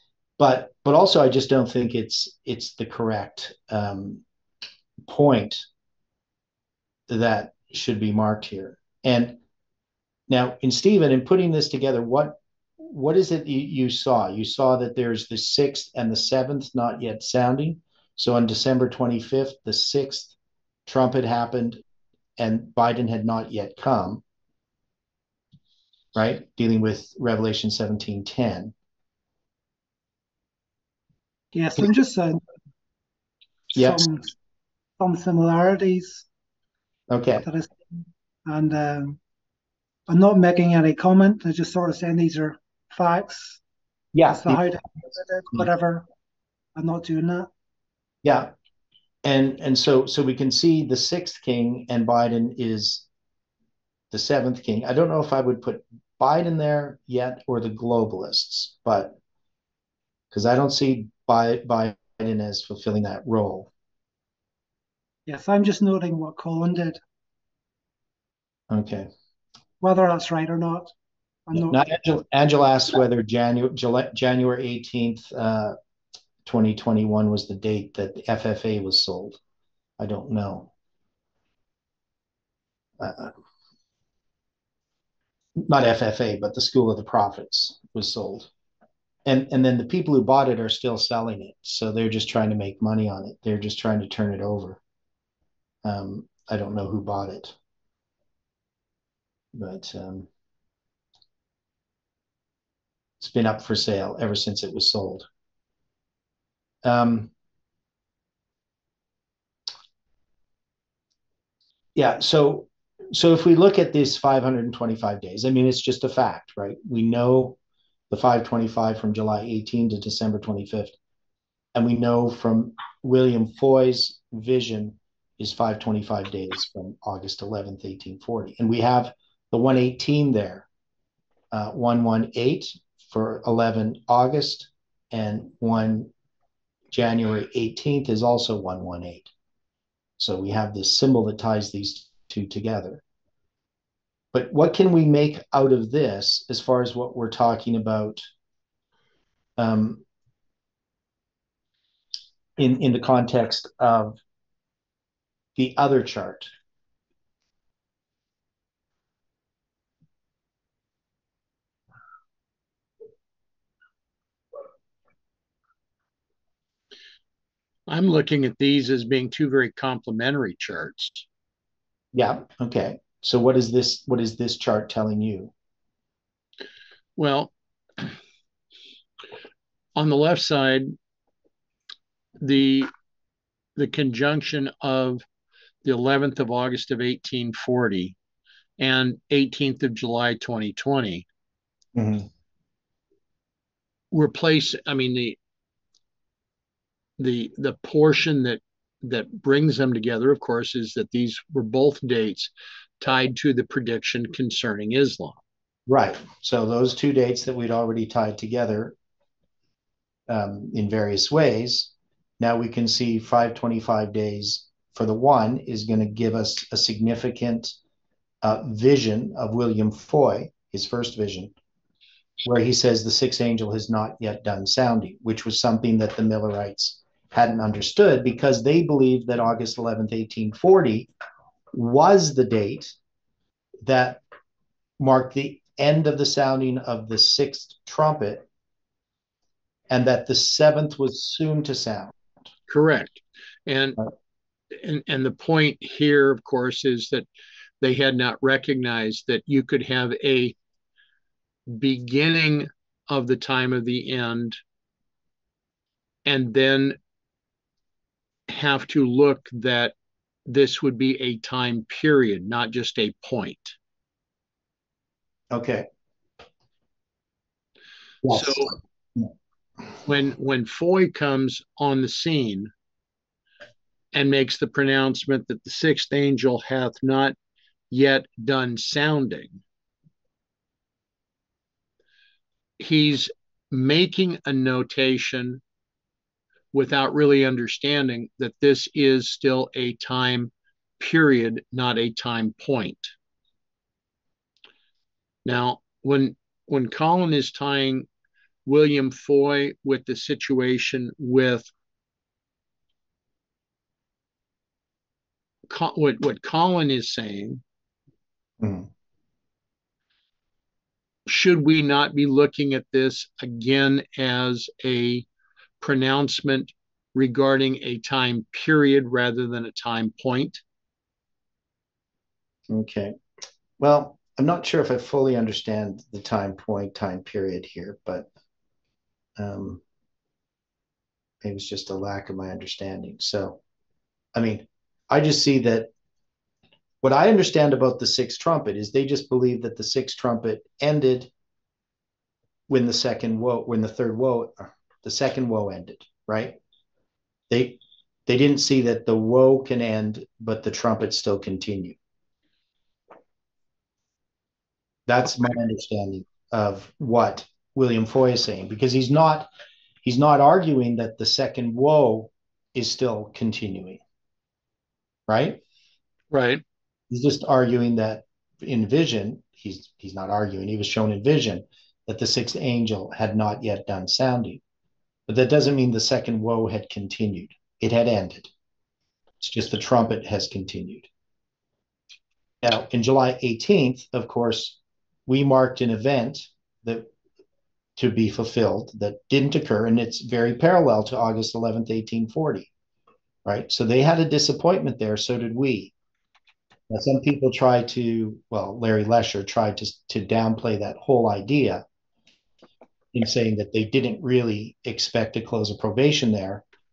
but but also I just don't think it's it's the correct um, point that should be marked here. And now in Stephen, in putting this together, what what is it you, you saw? You saw that there's the sixth and the seventh not yet sounding. So on December 25th, the sixth Trump had happened and Biden had not yet come, right? Dealing with Revelation 17:10. Yes, I'm just saying Yes. some some similarities Okay. and um, I'm not making any comment. I'm just sort of saying these are facts. Yeah. As to how to whatever. I'm not doing that. Yeah. And and so so we can see the sixth king and Biden is the seventh king. I don't know if I would put Biden there yet or the globalists, but because I don't see Bi- Biden as fulfilling that role. Yes, I'm just noting what Colin did. Okay. Whether that's right or not, I'm Now, not. Angela, Angela asked whether January January eighteenth, uh, twenty twenty one was the date that the FFA was sold. I don't know. Uh, not FFA, but the School of the Prophets was sold, and and then the people who bought it are still selling it, so they're just trying to make money on it. They're just trying to turn it over. Um, I don't know who bought it, but um, it's been up for sale ever since it was sold. Um, yeah, so so if we look at this 525 days, I mean, it's just a fact, right? We know the 525 from July 18 to December 25th. And we know from William Foy's vision is 525 days from August 11th, 1840. And we have the 118 there, uh, 118 for 11 August, and 1 January 18th is also 118. So we have this symbol that ties these two together. But what can we make out of this as far as what we're talking about um, in, in the context of the other chart? I'm looking at these as being two very complementary charts. Yeah. Okay. So what is this? What is this chart telling you? Well, on the left side, the the conjunction of the 11th of August of 1840 and 18th of July 2020 mm-hmm. replace I mean the the the portion that that brings them together of course is that these were both dates tied to the prediction concerning Islam. Right. So those two dates that we'd already tied together um, in various ways, now we can see 525 days for the one is going to give us a significant uh, vision of William Foy, his first vision, where he says the sixth angel has not yet done sounding, which was something that the Millerites hadn't understood because they believed that August 11th, 1840 was the date that marked the end of the sounding of the sixth trumpet and that the seventh was soon to sound. Correct. And and, and the point here, of course, is that they had not recognized that you could have a beginning of the time of the end and then have to look that this would be a time period, not just a point. Okay. Yes. So when when Foy comes on the scene and makes the pronouncement that the sixth angel hath not yet done sounding, he's making a notation without really understanding that this is still a time period, not a time point. Now, when when Colin is tying William Foy with the situation with what what Colin is saying, mm. should we not be looking at this again as a pronouncement regarding a time period rather than a time point? Okay. Well, I'm not sure if I fully understand the time point, time period here, but um, maybe it's just a lack of my understanding. So, I mean, I just see that what I understand about the sixth trumpet is they just believe that the sixth trumpet ended when the second woe, when the third woe, the second woe ended, right? They they didn't see that the woe can end, but the trumpet still continue. That's my understanding of what William Foy is saying, because he's not he's not arguing that the second woe is still continuing. Right? Right. He's just arguing that in vision, he's he's not arguing, he was shown in vision that the sixth angel had not yet done sounding. But that doesn't mean the second woe had continued. It had ended. It's just the trumpet has continued. Now, in July 18th, of course, we marked an event that to be fulfilled that didn't occur, and it's very parallel to August 11th, 1840. Right? So they had a disappointment there, so did we. Now, some people try to, well, Larry Lesher tried to, to downplay that whole idea in saying that they didn't really expect to close of probation there,